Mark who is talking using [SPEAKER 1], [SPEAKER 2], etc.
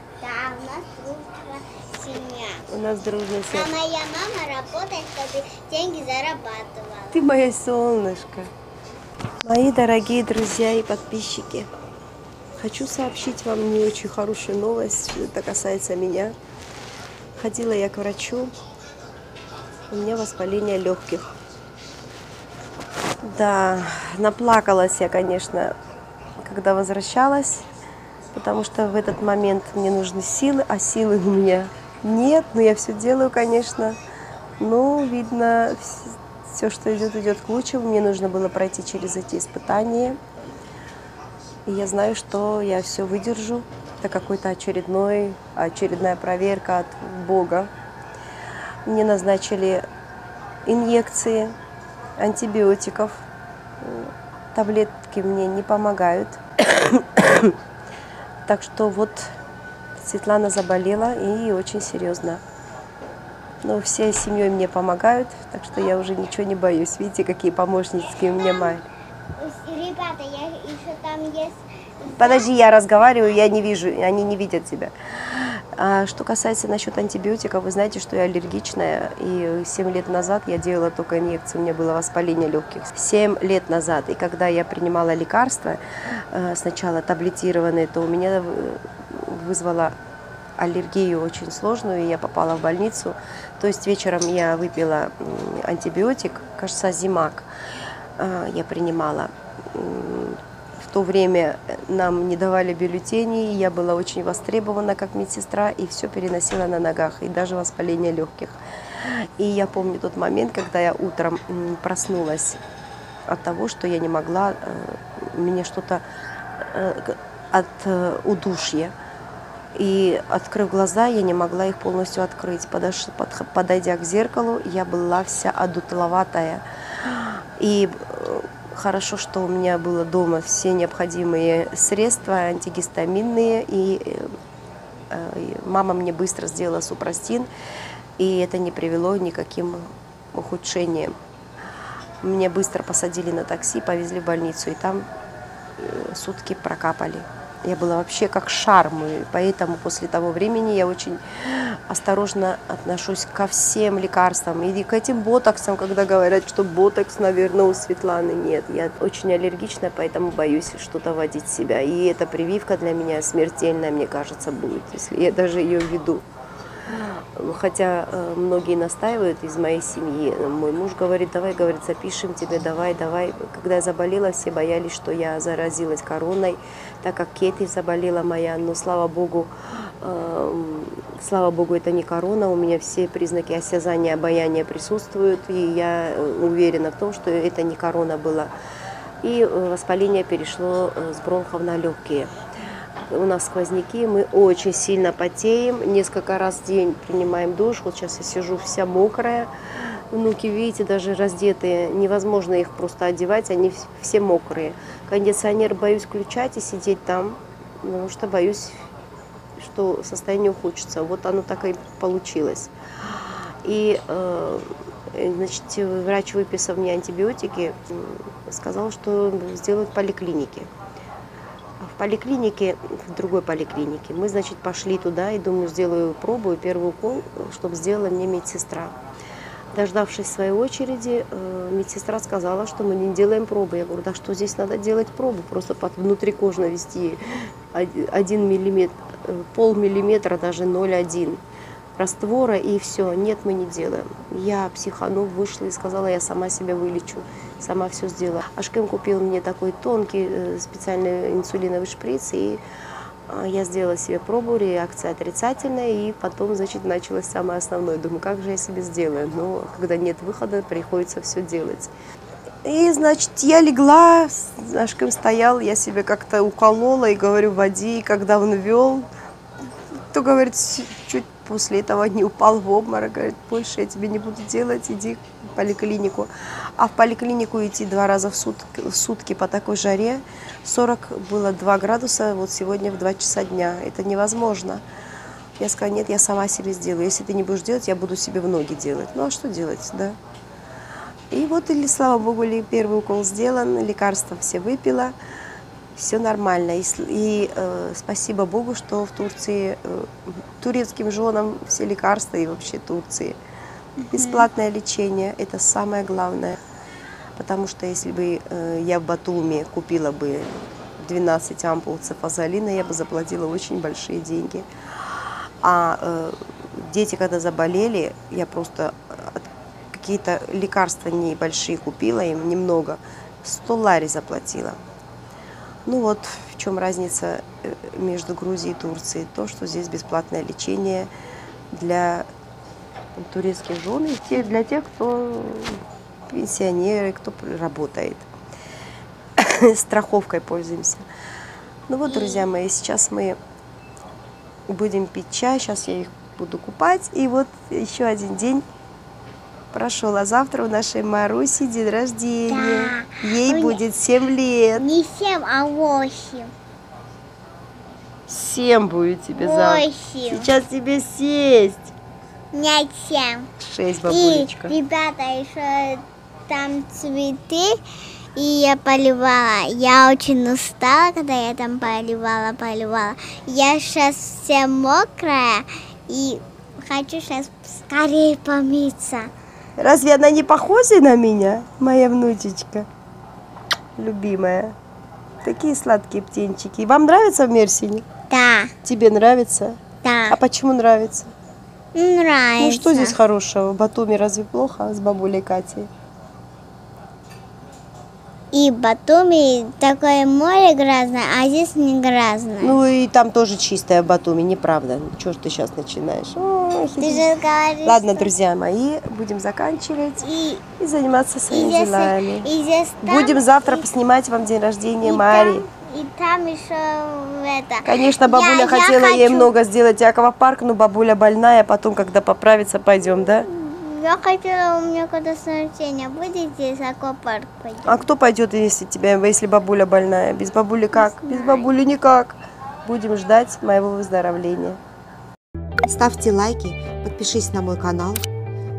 [SPEAKER 1] Да, у нас дружная
[SPEAKER 2] нас дружная
[SPEAKER 1] А
[SPEAKER 2] семья.
[SPEAKER 1] моя мама работает, чтобы деньги зарабатывала.
[SPEAKER 2] Ты мое солнышко. Мои дорогие друзья и подписчики, хочу сообщить вам не очень хорошую новость. Это касается меня. Ходила я к врачу. У меня воспаление легких. Да, наплакалась я, конечно, когда возвращалась, потому что в этот момент мне нужны силы, а силы у меня нет. Но я все делаю, конечно. Ну, видно, все, что идет, идет к лучшему. Мне нужно было пройти через эти испытания. И я знаю, что я все выдержу. Это какой-то очередной, очередная проверка от Бога. Мне назначили инъекции антибиотиков. Таблетки мне не помогают. Так что вот Светлана заболела и очень серьезно. Но всей семьей мне помогают, так что я уже ничего не боюсь. Видите, какие помощники у меня мать.
[SPEAKER 1] Ребята, я еще там есть...
[SPEAKER 2] Подожди, я разговариваю, я не вижу, они не видят тебя. А что касается насчет антибиотиков, вы знаете, что я аллергичная, и 7 лет назад я делала только инъекцию, у меня было воспаление легких. 7 лет назад, и когда я принимала лекарства, э, сначала таблетированные, то у меня э, вызвало аллергию очень сложную, и я попала в больницу. То есть вечером я выпила антибиотик, кажется, Зимак э, я принимала. В то время нам не давали бюллетеней, я была очень востребована как медсестра, и все переносила на ногах, и даже воспаление легких. И я помню тот момент, когда я утром проснулась от того, что я не могла, э, мне что-то э, от э, удушья. И открыв глаза, я не могла их полностью открыть. Подош- подх- подойдя к зеркалу, я была вся одутловатая. И э, хорошо, что у меня было дома все необходимые средства антигистаминные. И э, э, мама мне быстро сделала супрастин, и это не привело ни к каким ухудшениям. Меня быстро посадили на такси, повезли в больницу, и там сутки прокапали. Я была вообще как шарм, и поэтому после того времени я очень осторожно отношусь ко всем лекарствам. И к этим ботоксам, когда говорят, что ботокс, наверное, у Светланы нет. Я очень аллергична, поэтому боюсь что-то вводить в себя. И эта прививка для меня смертельная, мне кажется, будет, если я даже ее введу. Хотя э, многие настаивают из моей семьи. Мой муж говорит, давай, говорит, запишем тебе, давай, давай. Когда я заболела, все боялись, что я заразилась короной, так как Кети заболела моя. Но слава богу, э, слава богу, это не корона. У меня все признаки осязания, обаяния присутствуют. И я э, уверена в том, что это не корона была. И э, воспаление перешло с бронхов на легкие. У нас сквозняки, мы очень сильно потеем, несколько раз в день принимаем душ. Вот сейчас я сижу вся мокрая. Внуки, видите, даже раздетые, невозможно их просто одевать, они вс- все мокрые. Кондиционер боюсь включать и сидеть там, потому что боюсь, что состояние ухудшится. Вот оно так и получилось. И, э, значит, врач, выписав мне антибиотики, сказал, что сделают в поликлинике. В поликлинике, в другой поликлинике, мы, значит, пошли туда и думаю, сделаю пробу и первый укол, чтобы сделала мне медсестра. Дождавшись своей очереди, э, медсестра сказала, что мы не делаем пробы. Я говорю, да что здесь надо делать пробу? Просто под внутрикожно вести од- один миллиметр, э, полмиллиметра, даже 0,1 раствора и все. Нет, мы не делаем. Я психанув вышла и сказала, я сама себя вылечу, сама все сделала. Ашкем купил мне такой тонкий э, специальный инсулиновый шприц, и а, я сделала себе пробу, реакция отрицательная, и потом, значит, началось самое основное. Думаю, как же я себе сделаю? Но когда нет выхода, приходится все делать. И, значит, я легла, Ашкем стоял, я себе как-то уколола и говорю, води, когда он вел, то, говорит, после этого не упал в обморок, говорит, больше я тебе не буду делать, иди в поликлинику. А в поликлинику идти два раза в сутки, в сутки по такой жаре, 40 было 2 градуса, вот сегодня в 2 часа дня, это невозможно. Я сказала, нет, я сама себе сделаю, если ты не будешь делать, я буду себе в ноги делать. Ну а что делать, да? И вот, или, слава богу, ли первый укол сделан, лекарства все выпила, все нормально. И, и, э, спасибо Богу, что в Турции э, турецким женам все лекарства и вообще Турции. Бесплатное лечение – это самое главное. Потому что если бы э, я в Батуми купила бы 12 ампул цефазолина, я бы заплатила очень большие деньги. А э, дети, когда заболели, я просто какие-то лекарства небольшие купила им, немного, 100 лари заплатила. Ну вот в чем разница э, между Грузией и Турцией. То, что здесь бесплатное лечение для турецких жен и для тех, кто пенсионеры, кто работает. Страховкой пользуемся. Ну вот, друзья мои, сейчас мы будем пить чай, сейчас я их буду купать. И вот еще один день прошел, а завтра у нашей Маруси день рождения.
[SPEAKER 1] Да.
[SPEAKER 2] Ей
[SPEAKER 1] У
[SPEAKER 2] будет 7 лет.
[SPEAKER 1] Не семь, а восемь.
[SPEAKER 2] 7 будет тебе завтра.
[SPEAKER 1] Восемь.
[SPEAKER 2] Сейчас тебе сесть.
[SPEAKER 1] Нет, семь.
[SPEAKER 2] 6,
[SPEAKER 1] И,
[SPEAKER 2] бабулечка.
[SPEAKER 1] ребята, еще там цветы И я поливала. Я очень устала, когда я там поливала, поливала. Я сейчас вся мокрая и хочу сейчас скорее помыться.
[SPEAKER 2] Разве она не похожа на меня, моя внучечка? Любимая. Такие сладкие птенчики. Вам нравится в Мерсине?
[SPEAKER 1] Да,
[SPEAKER 2] Тебе нравится? А
[SPEAKER 1] да,
[SPEAKER 2] почему нравится?
[SPEAKER 1] нравится.
[SPEAKER 2] Ну что здесь хорошего? В Батуми разве плохо с бабулей Катей?
[SPEAKER 1] И Батуми такое море грязное, а здесь не грязное.
[SPEAKER 2] Ну и там тоже чистая в Батуми, неправда. Чего ж ты сейчас начинаешь? Ой,
[SPEAKER 1] Ты же говоришь,
[SPEAKER 2] Ладно,
[SPEAKER 1] что-
[SPEAKER 2] друзья мои, будем заканчивать
[SPEAKER 1] И,
[SPEAKER 2] и заниматься
[SPEAKER 1] и
[SPEAKER 2] своими
[SPEAKER 1] здесь,
[SPEAKER 2] делами.
[SPEAKER 1] и здесь там,
[SPEAKER 2] Будем завтра
[SPEAKER 1] и-
[SPEAKER 2] поснимать вам день рождения
[SPEAKER 1] и
[SPEAKER 2] Мари.
[SPEAKER 1] там- И там еще это.
[SPEAKER 2] Конечно, бабуля
[SPEAKER 1] Я- я
[SPEAKER 2] хотела ей
[SPEAKER 1] хочу-
[SPEAKER 2] много сделать аквапарк, но бабуля больная, а потом, когда поправится, пойдем, да?
[SPEAKER 1] Я хотела, у меня когда сношение будет здесь аквапарк пойдем.
[SPEAKER 2] А кто пойдет, если тебя, если бабуля больная? Без бабули как? Без бабули никак. Будем ждать моего выздоровления. Ставьте лайки, подпишись на мой канал,